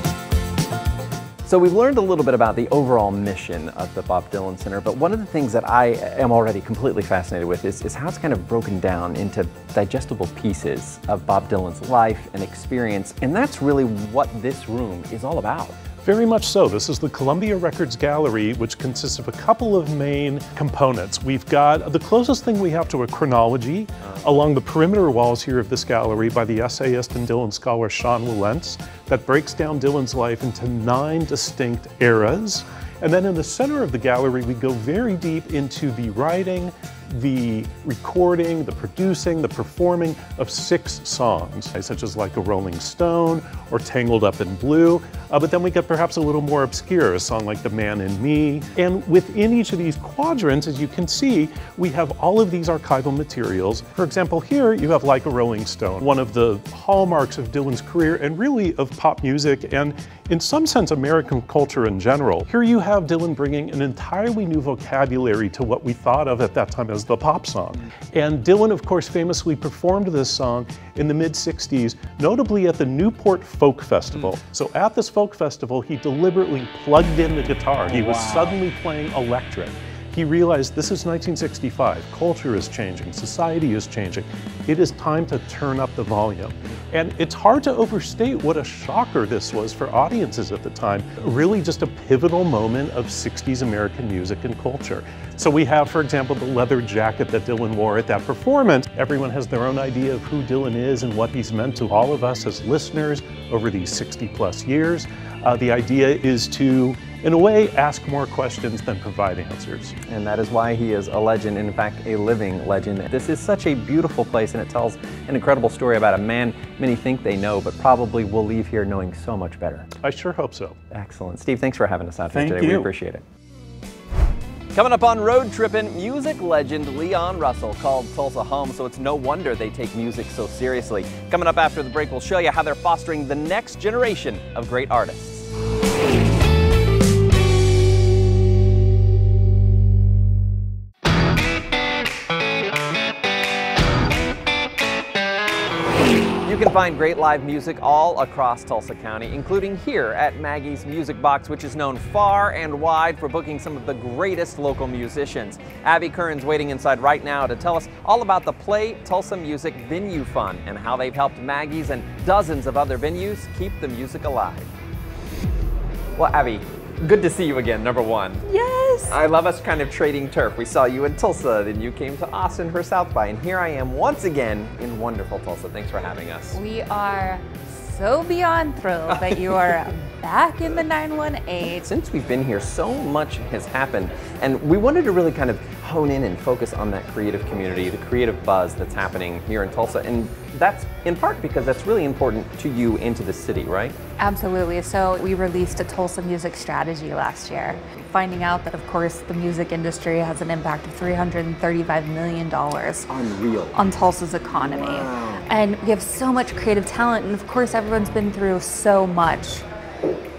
So we've learned a little bit about the overall mission of the Bob Dylan Center, but one of the things that I am already completely fascinated with is, is how it's kind of broken down into digestible pieces of Bob Dylan's life and experience, and that's really what this room is all about. Very much so. This is the Columbia Records Gallery, which consists of a couple of main components. We've got the closest thing we have to a chronology uh-huh. along the perimeter walls here of this gallery by the essayist and Dylan scholar Sean Wilentz that breaks down Dylan's life into nine distinct eras. And then in the center of the gallery, we go very deep into the writing, the recording, the producing, the performing of six songs, such as Like a Rolling Stone or Tangled Up in Blue. Uh, but then we get perhaps a little more obscure, a song like The Man in Me. And within each of these quadrants, as you can see, we have all of these archival materials. For example, here you have Like a Rolling Stone, one of the hallmarks of Dylan's career and really of pop music and in some sense American culture in general. Here you have Dylan bringing an entirely new vocabulary to what we thought of at that time as the pop song. And Dylan, of course, famously performed this song in the mid 60s, notably at the Newport Folk Festival. Mm. So at this folk festival, he deliberately plugged in the guitar. He was suddenly playing electric. He realized this is 1965, culture is changing, society is changing. It is time to turn up the volume. And it's hard to overstate what a shocker this was for audiences at the time. Really just a pivotal moment of 60s American music and culture. So we have, for example, the leather jacket that Dylan wore at that performance. Everyone has their own idea of who Dylan is and what he's meant to all of us as listeners over these 60 plus years. Uh, the idea is to in a way, ask more questions than provide answers. And that is why he is a legend, in fact, a living legend. This is such a beautiful place, and it tells an incredible story about a man many think they know, but probably will leave here knowing so much better. I sure hope so. Excellent. Steve, thanks for having us out Thank here today. You. We appreciate it. Coming up on Road Trippin', music legend Leon Russell called Tulsa home, so it's no wonder they take music so seriously. Coming up after the break, we'll show you how they're fostering the next generation of great artists. You can find great live music all across Tulsa County, including here at Maggie's Music Box, which is known far and wide for booking some of the greatest local musicians. Abby Kurin's waiting inside right now to tell us all about the Play Tulsa Music Venue Fund and how they've helped Maggie's and dozens of other venues keep the music alive. Well, Abby, good to see you again, number one. Yes. I love us kind of trading turf. We saw you in Tulsa, then you came to Austin for South by, and here I am once again in wonderful Tulsa. Thanks for having us. We are so beyond thrilled that you are back in the 918. Since we've been here, so much has happened, and we wanted to really kind of hone in and focus on that creative community, the creative buzz that's happening here in Tulsa, and that's in part because that's really important to you and to the city, right? Absolutely. So we released a Tulsa music strategy last year, finding out that, of course, the music industry has an impact of $335 million Unreal. on Tulsa's economy. And we have so much creative talent, and of course, everyone's been through so much